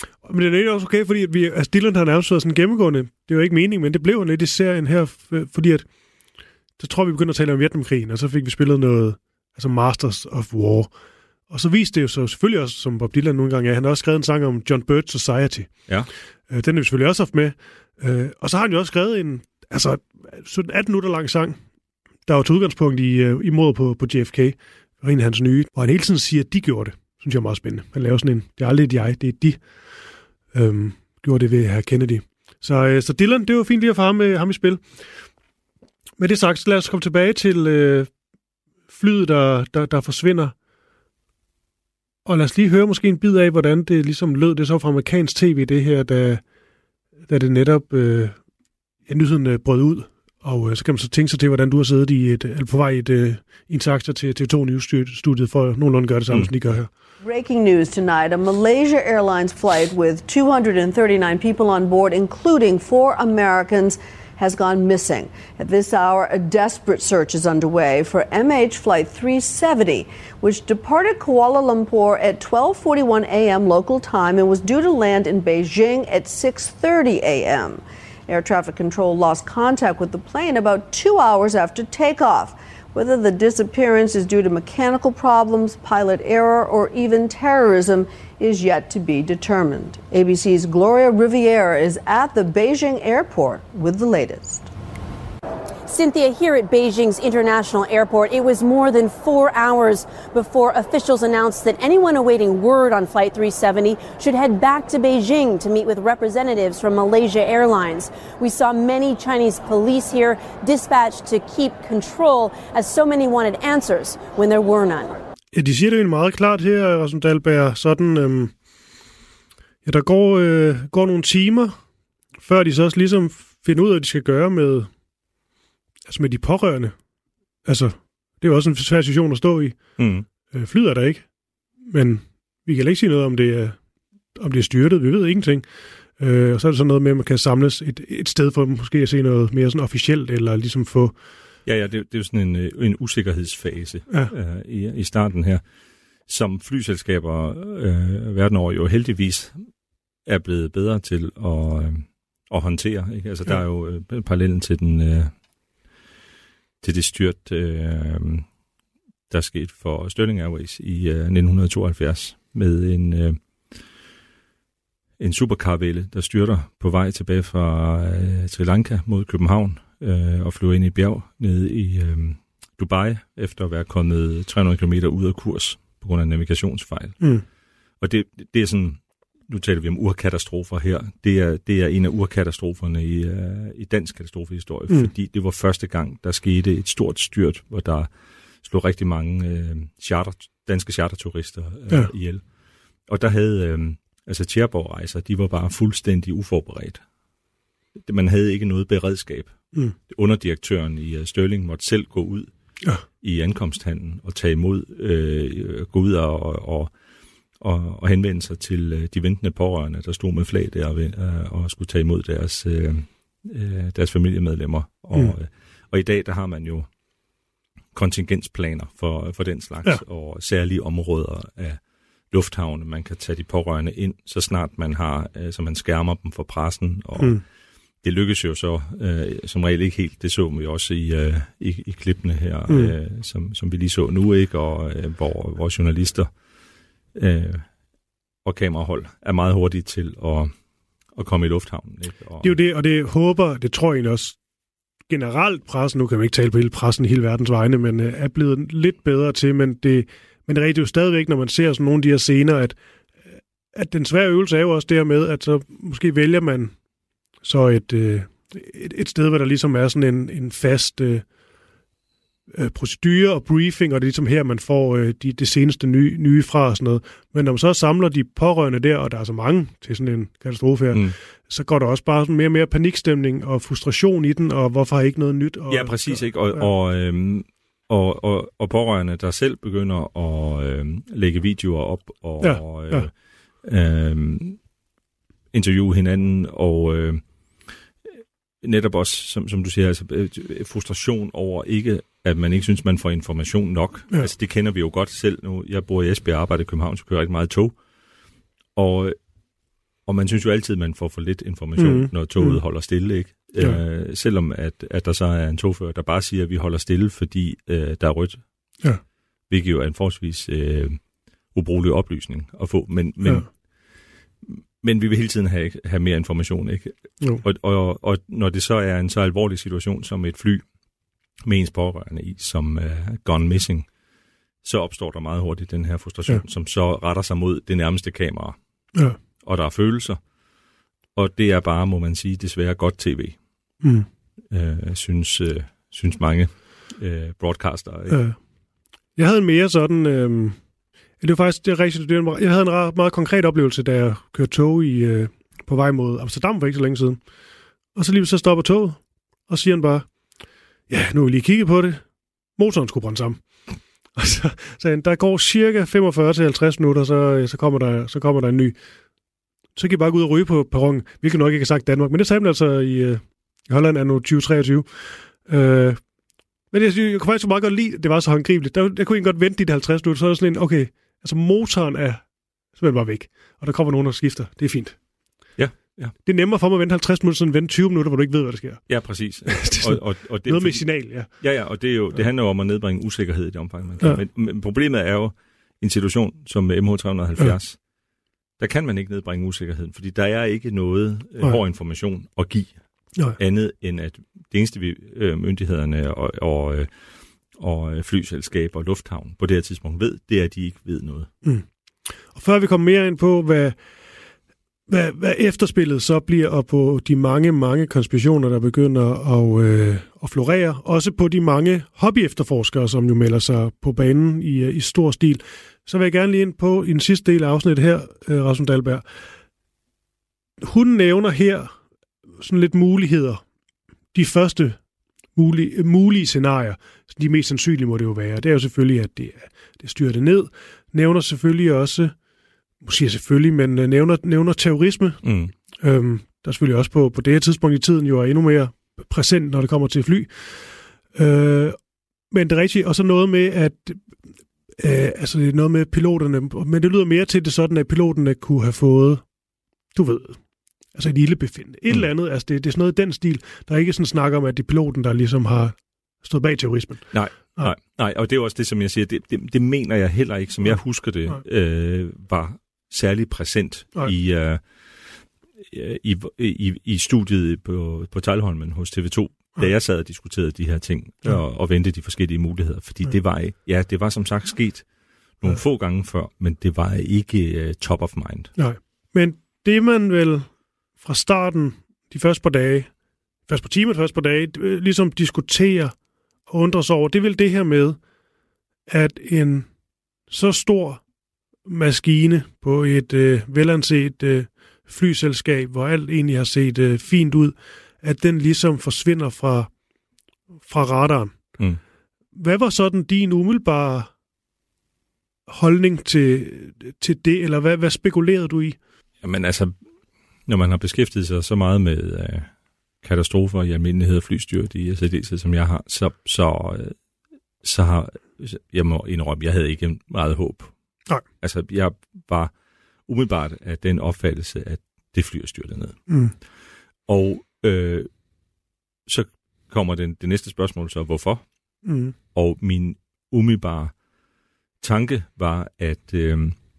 Men det er også okay, fordi at vi, altså Dylan har nærmest været sådan gennemgående. Det er jo ikke meningen, men det blev lidt i serien her, fordi at, så tror vi begynder at tale om Vietnamkrigen, og så fik vi spillet noget, altså Masters of War. Og så viste det jo så selvfølgelig også, som Bob Dylan nogle gange er, han har også skrevet en sang om John Bird Society. Ja. Øh, den har vi selvfølgelig også haft med. Øh, og så har han jo også skrevet en, altså 17-18 minutter lang sang, der var til udgangspunkt i, øh, i mod på, på JFK, og en af hans nye, hvor han hele tiden siger, at de gjorde det. Synes jeg er meget spændende. Han laver sådan en, det er aldrig et jeg, det er de, øhm, gjorde det ved herr Kennedy. Så, øh, så Dylan, det var fint lige at få ham, øh, ham i spil. Med det sagt, så lad os komme tilbage til øh, flyet, der, der, der forsvinder. Og lad os lige høre måske en bid af, hvordan det ligesom lød. Det så fra amerikansk tv, det her, da, da det netop øh, ja, nyheden øh, brød ud. Og øh, så kan man så tænke sig til, hvordan du har siddet i et, eller på vej i, et, øh, en taxa til TV2 News-studiet for at nogenlunde gøre det samme, mm. som de gør her. Breaking news tonight a Malaysia Airlines flight with 239 people on board, including four Americans, has gone missing. At this hour, a desperate search is underway for MH Flight 370, which departed Kuala Lumpur at 12:41 a.m. local time and was due to land in Beijing at 6:30 a.m. Air traffic control lost contact with the plane about two hours after takeoff. Whether the disappearance is due to mechanical problems, pilot error, or even terrorism is yet to be determined. ABC's Gloria Riviera is at the Beijing airport with the latest. Cynthia, here at Beijing's International Airport, it was more than four hours before officials announced that anyone awaiting word on Flight 370 should head back to Beijing to meet with representatives from Malaysia Airlines. We saw many Chinese police here dispatched to keep control as so many wanted answers when there were none. Ja, de siger det jo meget klart her, Rasmus Dahlberg. Sådan, øhm, ja, der går, øh, går nogle timer, før de så også ligesom finder ud af, hvad de skal gøre med, altså med de pårørende. Altså, det er jo også en svær situation at stå i. Mm. Øh, flyet er der ikke, men vi kan ikke sige noget om det er, om det er styrtet. Vi ved ingenting. Øh, og så er det sådan noget med, at man kan samles et, et sted for måske at se noget mere sådan officielt, eller ligesom få... Ja, ja, det, det er jo sådan en, øh, en usikkerhedsfase Ja. øh, i, i starten her, som flyselskaber øh, verden over jo heldigvis er blevet bedre til at, øh, at håndtere. Ikke? Altså, der Ja. er jo øh, parallellen til den øh, til det styrt, øh, der skete for Sterling Airways i øh, 1972 med en øh, en supercarvælde, der styrter på vej tilbage fra øh, Sri Lanka mod København øh, og flyver ind i et bjerg nede i øh, Dubai efter at være kommet 300 km ud af kurs på grund af en navigationsfejl. Mm. Og det, det er sådan, nu taler vi om urkatastrofer her, det er, det er en af urkatastroferne i, uh, i dansk katastrofehistorie, Mm. fordi det var første gang, der skete et stort styrt, hvor der slog rigtig mange uh, charter, danske charterturister uh, Ja. ihjel. Og der havde, uh, altså Tjerborg-rejser, de var bare fuldstændig uforberedt. Man havde ikke noget beredskab. Mm. Underdirektøren i uh, Sterling måtte selv gå ud Ja. i ankomsthandlen og tage imod, øh, gå ud og, og, og, og henvende sig til øh, de ventende pårørende, der stod med flag der og, øh, og skulle tage imod deres, øh, deres familiemedlemmer. Og, Mm. og i dag, der har man jo kontingensplaner for, for den slags, Ja. og særlige områder af lufthavne. Man kan tage de pårørende ind, så snart man har, så man skærmer dem for pressen, og Mm. det lykkes jo så øh, som regel ikke helt. Det så vi også i, øh, i, i klippene her, Mm. øh, som, som vi lige så nu, ikke? Og øh, hvor vores journalister øh, øh, og kamerahold er meget hurtige til at, at komme i lufthavnen. Ikke? Og, Det er jo det, og det håber, det tror jeg egentlig også generelt pressen, nu kan man ikke tale på hele pressen i hele verdens vegne, men øh, er blevet lidt bedre til, men det, men det er jo stadigvæk, når man ser sådan nogle af de her scener, at, øh, at den svære øvelse er jo også dermed, at så måske vælger man så et, øh, et, et sted, hvor der ligesom er sådan en, en fast øh, øh, procedure og briefing, og det er ligesom her, man får øh, de, det seneste nye, nye fra og sådan noget. Men når man så samler de pårørende der, og der er så mange til sådan en katastrofe her, Mm. så går der også bare sådan mere og mere panikstemning og frustration i den, og hvorfor har ikke noget nyt? Og, Ja, præcis. Ikke? Og, Ja. ja. og, øhm, og, og, og pårørende, der selv begynder at øhm, lægge videoer op og Ja, og, øh, øhm, interviewe hinanden, og øh, netop også, som, som du siger, altså, øh, frustration over ikke, at man ikke synes, man får information nok. Ja. Altså, det kender vi jo godt selv nu. Jeg bor i Esbjerg og arbejder i København, så kører jeg rigtig meget tog. Og, og man synes jo altid, man får for lidt information, mm. når toget mm. holder stille, ikke? Ja. Øh, selvom at, at der så er en togfører, der bare siger, at vi holder stille, fordi øh, der er rødt. Ja. Hvilket jo er en forholdsvis øh, ubrugelig oplysning at få. Men, men, ja. men vi vil hele tiden have, have mere information, ikke? Jo. Og, og, og når det så er en så alvorlig situation som et fly med ens pårørende i, som er gone missing, så opstår der meget hurtigt den her frustration, Ja. som så retter sig mod det nærmeste kamera. Ja. Og der er følelser, og det er bare, må man sige, desværre godt tv, Mm. øh, synes, øh, synes mange øh, broadcaster. Ikke? Ja. Jeg havde en mere sådan... Øh, det var faktisk det er rigtigt. Det var, jeg havde en ret, meget konkret oplevelse, da jeg kørte tog i, øh, på vej mod Amsterdam for ikke så længe siden. Og så lige så stopper toget, og siger han bare, ja, nu har vi lige kigget på det. Motoren skulle brænde sammen. Og så sagde han, der går cirka 45-50 minutter, så, øh, så, kommer der, så kommer der en ny. Så kan I bare gå ud og ryge på perronen, hvilket nok ikke er sagt Danmark, men det sagde man altså i, øh, i Holland er nu 2023. Øh, men jeg, jeg kunne faktisk meget godt lide, at det var så håndgribeligt. Der, jeg kunne egentlig godt vente de der 50 minutter, så er sådan en, okay, altså motoren er simpelthen bare væk. Og der kommer nogen, der skifter. Det er fint. Ja, ja. Det er nemmere for mig at vente 50 minutter, end at vente 20 minutter, hvor du ikke ved, hvad der sker. Ja, præcis. det er sådan, og, og, og det, noget med signal, ja. Ja, ja, og det, er jo, det handler jo om at nedbringe usikkerhed i det omfang, man kan. Ja. Ja. Men, men problemet er jo en situation som med MH370. Ja. Der kan man ikke nedbringe usikkerheden, fordi der er ikke noget øh, hård information at give. Nej. Andet end at det eneste, vi, øh, myndighederne og, og, øh, og øh, flyselskaber og lufthavn på det her tidspunkt ved, det er, at de ikke ved noget. Og før vi kommer mere ind på, hvad, hvad, hvad efterspillet så bliver, og på de mange, mange konspirationer, der begynder at, øh, at florere. Også på de mange hobby-efterforskere, som jo melder sig på banen i, øh, i stor stil. Så vil jeg gerne lige ind på i den sidste del af afsnittet her, øh, Rasmus Dahlberg. Hun nævner her sådan lidt muligheder. De første mulige, mulige scenarier. De mest sandsynlige må det jo være. Det er jo selvfølgelig, at det, det styrer det ned. Nævner selvfølgelig også siger selvfølgelig, men øh, nævner, nævner terrorisme, Mm. øhm, der selvfølgelig også på, på det her tidspunkt i tiden jo er endnu mere præsent, når det kommer til fly. Øh, men det er rigtigt, og så noget med, at øh, altså det er noget med piloterne, men det lyder mere til det sådan, at piloterne kunne have fået, du ved, altså et ildebefindende. Et Mm. eller andet, altså det, det er sådan noget i den stil. Der er ikke sådan snak om, at det er piloten, der ligesom har stået bag terrorismen. Nej, nej, nej, og det er også det, som jeg siger, det, det, det mener jeg heller ikke, som jeg husker det, Nej. øh, var særlig præsent Nej. i, øh, i, i, i studiet på, på Teglholmen hos TV2, da jeg sad og diskuterede de her ting Ja. og, og vendte de forskellige muligheder, fordi Ja. det var, ja, det var som sagt sket nogle Ja. få gange før, men det var ikke uh, top of mind. Nej. Men det man vel fra starten, de første par dage, først på timer, først på dage, øh, ligesom diskuterer og undrer sig over, det er vel det her med, at en så stor maskine på et øh, velanset øh, flyselskab, hvor alt egentlig har set øh, fint ud, at den ligesom forsvinder fra, fra radaren. Mm. Hvad var sådan din umiddelbare holdning til, til det, eller hvad, hvad spekulerede du i? Jamen altså, når man har beskæftiget sig så meget med øh, katastrofer i almindelighed og flystyrt i særdeleshed, som jeg har, så, så, øh, så har, jeg må indrømme, jeg havde ikke meget håb. Nej. Altså, jeg var umiddelbart af den opfattelse, at det fly er styrtet ned. Mm. Og øh, så kommer den, det næste spørgsmål så, hvorfor? Mm. Og min umiddelbare tanke var, at øh,